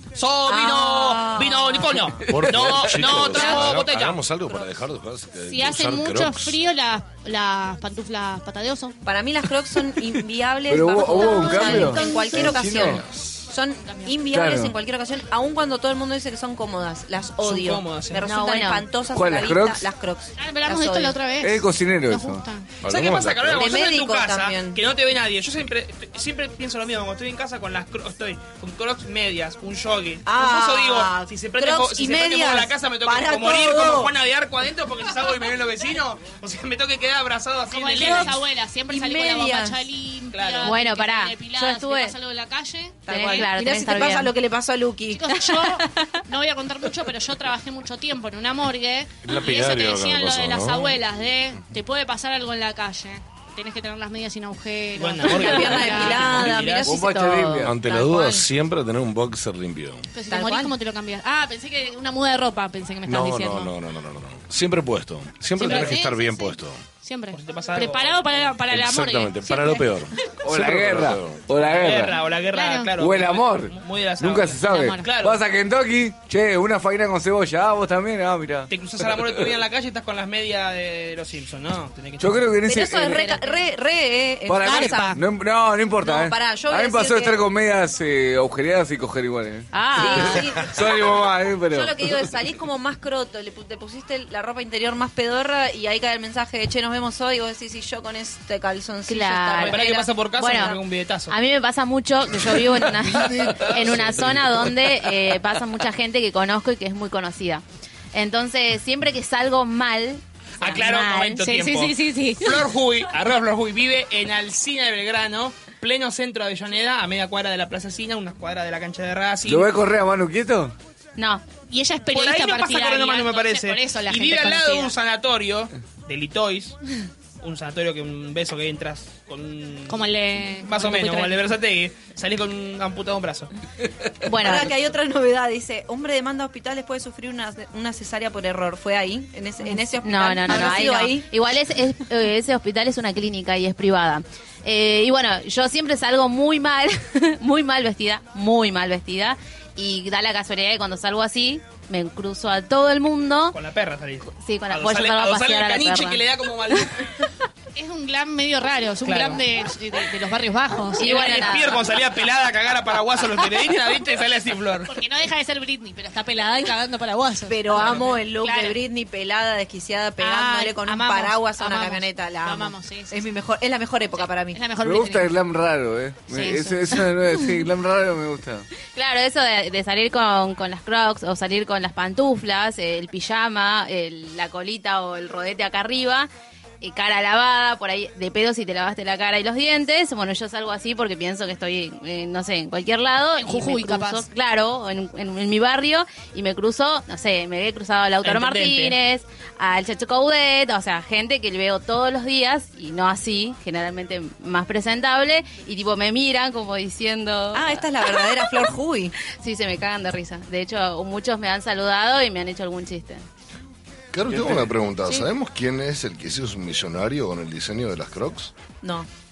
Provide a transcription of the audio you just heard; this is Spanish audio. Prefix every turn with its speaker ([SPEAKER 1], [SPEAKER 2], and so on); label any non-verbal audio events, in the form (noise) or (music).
[SPEAKER 1] ¡So, vino!
[SPEAKER 2] Ah.
[SPEAKER 1] ¡Vino, unicornio!
[SPEAKER 3] Por
[SPEAKER 1] no,
[SPEAKER 3] favor, chicos,
[SPEAKER 1] no, trajo
[SPEAKER 3] haga-
[SPEAKER 1] botella.
[SPEAKER 3] Hagamos algo para dejar de jugar. de-
[SPEAKER 4] Si
[SPEAKER 3] de
[SPEAKER 4] hace
[SPEAKER 3] usar
[SPEAKER 4] mucho
[SPEAKER 3] Crocs.
[SPEAKER 4] frío, las las pantuflas pata de oso.
[SPEAKER 2] Para mí las
[SPEAKER 5] (laughs)
[SPEAKER 2] crocs son inviables
[SPEAKER 5] Pero hubo-
[SPEAKER 2] bajo-
[SPEAKER 5] hubo un cambio.
[SPEAKER 2] en cualquier
[SPEAKER 5] Sí,
[SPEAKER 2] ocasión.
[SPEAKER 5] no.
[SPEAKER 2] Son inviables
[SPEAKER 5] Claro.
[SPEAKER 2] en cualquier ocasión, aun cuando todo el mundo dice que son cómodas. Las
[SPEAKER 1] Son
[SPEAKER 2] odio.
[SPEAKER 1] cómodas, sí.
[SPEAKER 2] Me
[SPEAKER 1] No,
[SPEAKER 2] resultan
[SPEAKER 1] bueno.
[SPEAKER 2] espantosas
[SPEAKER 5] ¿Cuál,
[SPEAKER 2] a la
[SPEAKER 5] las
[SPEAKER 2] vista,
[SPEAKER 5] Crocs?
[SPEAKER 2] las crocs.
[SPEAKER 4] Ah, hablamos de esto la otra vez.
[SPEAKER 5] Es de cocinero
[SPEAKER 4] Nos
[SPEAKER 5] eso.
[SPEAKER 4] gustan.
[SPEAKER 1] ¿Sabes qué pasa, Carola?
[SPEAKER 2] De
[SPEAKER 1] Cuando estás en tu
[SPEAKER 2] médico
[SPEAKER 1] casa,
[SPEAKER 2] también.
[SPEAKER 1] que no te ve nadie. Yo siempre siempre pienso lo mismo. Cuando estoy en casa con las cro- estoy con crocs medias, un jogging.
[SPEAKER 2] Ah,
[SPEAKER 1] Por eso digo, si se prende,
[SPEAKER 2] crocs
[SPEAKER 1] fuego- si
[SPEAKER 2] y
[SPEAKER 1] se prende fuego
[SPEAKER 2] medias.
[SPEAKER 1] la casa me toca
[SPEAKER 2] Para
[SPEAKER 1] como morir
[SPEAKER 2] todo.
[SPEAKER 1] como Juana de Arco adentro porque si salgo y me ven los vecinos, o sea, me toca quedar abrazado así
[SPEAKER 4] Como
[SPEAKER 1] en
[SPEAKER 4] el
[SPEAKER 1] el
[SPEAKER 4] de
[SPEAKER 1] living.
[SPEAKER 4] las abuelas, siempre
[SPEAKER 2] Y
[SPEAKER 4] salí con la
[SPEAKER 2] medias.
[SPEAKER 4] bombacha limpia.
[SPEAKER 1] Claro.
[SPEAKER 6] Bueno,
[SPEAKER 4] que
[SPEAKER 6] pará,
[SPEAKER 4] tiene depilada,
[SPEAKER 6] yo
[SPEAKER 4] si te
[SPEAKER 6] estuve-
[SPEAKER 4] pasa algo en la calle.
[SPEAKER 6] Tenés claro, tenés
[SPEAKER 2] Mirá si
[SPEAKER 6] que
[SPEAKER 2] te
[SPEAKER 6] estar
[SPEAKER 2] pasa
[SPEAKER 6] bien.
[SPEAKER 2] lo que le pasó a Lucky.
[SPEAKER 4] Chicos, yo no voy a contar mucho, pero yo trabajé mucho tiempo en una morgue. y
[SPEAKER 3] El
[SPEAKER 4] eso te
[SPEAKER 3] lapidario que
[SPEAKER 4] decían lo
[SPEAKER 3] me pasó,
[SPEAKER 4] de las
[SPEAKER 3] ¿no?
[SPEAKER 4] abuelas, de te puede pasar algo en la calle. Tenés que tener las medias sin agujeros.
[SPEAKER 1] Bueno, la morgue-
[SPEAKER 4] Claro.
[SPEAKER 2] pierna depilada, mirá si se
[SPEAKER 5] Bombacha limpia.
[SPEAKER 3] Ante la
[SPEAKER 4] Tal
[SPEAKER 3] duda,
[SPEAKER 4] cual.
[SPEAKER 3] siempre tener un boxer limpio.
[SPEAKER 4] Pero si te
[SPEAKER 2] Tal
[SPEAKER 4] morís,
[SPEAKER 2] cual.
[SPEAKER 4] ¿cómo te lo cambias? Ah, pensé que una muda de ropa, pensé que me estabas
[SPEAKER 3] No, no,
[SPEAKER 4] diciendo.
[SPEAKER 3] no, no, no, no, no, no. Siempre puesto. Siempre,
[SPEAKER 4] Siempre,
[SPEAKER 3] tenés que
[SPEAKER 4] sí,
[SPEAKER 3] estar
[SPEAKER 4] sí,
[SPEAKER 3] bien
[SPEAKER 4] sí.
[SPEAKER 3] puesto.
[SPEAKER 4] Siempre.
[SPEAKER 1] te pasa algo.
[SPEAKER 4] Preparado para la, para la morgue.
[SPEAKER 3] Exactamente, para lo
[SPEAKER 4] Siempre.
[SPEAKER 3] peor.
[SPEAKER 5] O la
[SPEAKER 3] Siempre para lo
[SPEAKER 5] guerra.
[SPEAKER 3] peor.
[SPEAKER 5] O la guerra.
[SPEAKER 1] guerra, o la guerra,
[SPEAKER 4] Claro.
[SPEAKER 1] claro.
[SPEAKER 5] O el amor.
[SPEAKER 1] Muy de las
[SPEAKER 5] Nunca
[SPEAKER 1] abuelas.
[SPEAKER 5] se sabe.
[SPEAKER 4] El amor.
[SPEAKER 1] Claro.
[SPEAKER 5] Vas a Kentucky, che, una faina con cebolla. Ah, vos también, ah, mira.
[SPEAKER 1] Te cruzas al amor de tu vida en la calle y estás con las medias de los Simpsons, ¿no? Tenés que
[SPEAKER 5] Yo creo que en ese.
[SPEAKER 2] Pero eso es
[SPEAKER 5] en-
[SPEAKER 2] re, re, re, eh, en
[SPEAKER 5] para mí,
[SPEAKER 2] casa.
[SPEAKER 5] no, no, no importa,
[SPEAKER 2] No,
[SPEAKER 5] eh.
[SPEAKER 2] pará, yo voy
[SPEAKER 5] a mí
[SPEAKER 2] a
[SPEAKER 5] me pasó
[SPEAKER 2] decir
[SPEAKER 5] de estar
[SPEAKER 2] que-
[SPEAKER 5] con medias eh, agujereadas y coger
[SPEAKER 1] (laughs)
[SPEAKER 5] iguales. Eh.
[SPEAKER 6] Ah,
[SPEAKER 2] Sí,
[SPEAKER 5] (laughs)
[SPEAKER 2] sí.
[SPEAKER 5] Sorry, mamá, eh, pero.
[SPEAKER 2] Yo lo que digo es salís como más croto, le, pu- te pusiste la ropa interior más pedorra y ahí cae el mensaje de che, nos vemos hoy. Y vos decís, y yo con este calzoncillo.
[SPEAKER 6] Claro.
[SPEAKER 2] esta
[SPEAKER 1] Esperá que
[SPEAKER 2] remera".
[SPEAKER 1] pasa por casa
[SPEAKER 6] Bueno,
[SPEAKER 1] y me pega un billetazo.
[SPEAKER 6] A mí me pasa mucho que yo vivo en
[SPEAKER 5] (laughs)
[SPEAKER 6] una, en una zona donde eh, pasa mucha gente que conozco y que es muy conocida. Entonces, siempre que salgo mal. o sea,
[SPEAKER 1] Aclaro un
[SPEAKER 6] mal,
[SPEAKER 1] Ah, momento,
[SPEAKER 4] Sí,
[SPEAKER 1] tiempo.
[SPEAKER 4] sí, sí, sí, sí.
[SPEAKER 1] Flor Huy, arroba Flor Huy, vive en Alcina de Belgrano, pleno centro de Avellaneda, a media cuadra de la Plaza Cina, unas cuadras de la cancha de Racing.
[SPEAKER 5] ¿Lo voy a correr a mano quieto?
[SPEAKER 6] No,
[SPEAKER 4] Y ella es
[SPEAKER 1] por ahí
[SPEAKER 4] periodista
[SPEAKER 1] no pasa
[SPEAKER 4] partidaria.
[SPEAKER 1] corona mano, me
[SPEAKER 4] entonces
[SPEAKER 1] parece.
[SPEAKER 4] Por eso la
[SPEAKER 1] y
[SPEAKER 4] gente
[SPEAKER 1] vive
[SPEAKER 4] es
[SPEAKER 1] al lado de
[SPEAKER 4] conocida.
[SPEAKER 1] un sanatorio de Litois, un sanatorio que un beso que entras con un-
[SPEAKER 4] Como el de...
[SPEAKER 1] más o
[SPEAKER 4] como el
[SPEAKER 1] menos,
[SPEAKER 4] de
[SPEAKER 1] como el de Versategui, salís con un amputado un brazo.
[SPEAKER 6] bueno.
[SPEAKER 2] Ahora que hay otra novedad, dice, hombre demanda a hospital después de sufrir una, una cesárea por error. ¿Fue ahí? ¿En ese, en ese
[SPEAKER 6] No, no,
[SPEAKER 2] hospital?
[SPEAKER 6] no, no,
[SPEAKER 2] ¿Habrá
[SPEAKER 6] ahí
[SPEAKER 2] sido
[SPEAKER 6] no.
[SPEAKER 2] ahí?
[SPEAKER 6] Igual es, es- eh, ese hospital es una clínica y es privada. Eh, y bueno, yo siempre salgo (laughs) muy mal, muy mal vestida, muy mal vestida. Y da la casualidad que cuando salgo así, me cruzo a todo el mundo.
[SPEAKER 1] Con la perra salís.
[SPEAKER 6] Sí, con la
[SPEAKER 1] A
[SPEAKER 6] voy a
[SPEAKER 1] Dosale-
[SPEAKER 6] llevarla
[SPEAKER 1] a
[SPEAKER 6] a
[SPEAKER 1] Dosale
[SPEAKER 6] pasear a la
[SPEAKER 1] Caniche
[SPEAKER 6] perra.
[SPEAKER 1] que le da como mal.
[SPEAKER 4] Es un glam medio raro, es un
[SPEAKER 1] Claro.
[SPEAKER 4] glam de, de- de los barrios bajos.
[SPEAKER 1] Y bueno, el Pierre cuando salía pelada a cagar a Paraguas a los periodistas, ¿viste? Sale así flor.
[SPEAKER 4] Porque no deja de ser Britney, pero está pelada y cagando paraguas.
[SPEAKER 2] Pero amo el look de Britney pelada, desquiciada, pegándole
[SPEAKER 4] Ah,
[SPEAKER 2] con
[SPEAKER 4] amamos,
[SPEAKER 2] un paraguas a una
[SPEAKER 4] amamos.
[SPEAKER 2] camioneta. La
[SPEAKER 4] Lo
[SPEAKER 2] amo.
[SPEAKER 4] amamos, sí,
[SPEAKER 2] es mi mejor, es la mejor época para mí. Es la
[SPEAKER 5] Me gusta el glam raro, ¿eh? Me-
[SPEAKER 2] Sí,
[SPEAKER 5] ese-
[SPEAKER 2] sí.
[SPEAKER 5] esa de nuevo, sí, glam raro me
[SPEAKER 2] (laughs)
[SPEAKER 5] gusta.
[SPEAKER 6] Claro, eso de, de salir con, con las crocs o salir con las pantuflas, eh, el pijama, el- la colita o el rodete acá arriba, eh, cara lavada, por ahí de pedo si te lavaste la cara y los dientes. Bueno, yo salgo así porque pienso que estoy, eh, no sé, en cualquier lado. y me
[SPEAKER 4] Jujuy,
[SPEAKER 6] cruzo,
[SPEAKER 4] capaz.
[SPEAKER 6] Claro, en, en- en mi barrio y me cruzo, no sé, me he cruzado a Lautaro
[SPEAKER 4] Al intendente.
[SPEAKER 6] Martínez, al Chacho Caudet, o sea, gente que le veo todos los días y no así, generalmente más presentable y tipo me miran como diciendo...
[SPEAKER 2] Ah, esta es la verdadera Flor Jubi.
[SPEAKER 6] Sí, se me cagan de risa. De hecho, muchos me han saludado y me han hecho algún chiste.
[SPEAKER 3] Caro, tengo una pregunta.
[SPEAKER 6] Sí.
[SPEAKER 3] ¿Sabemos quién es el que hizo un millonario con el diseño de las Crocs?
[SPEAKER 2] No.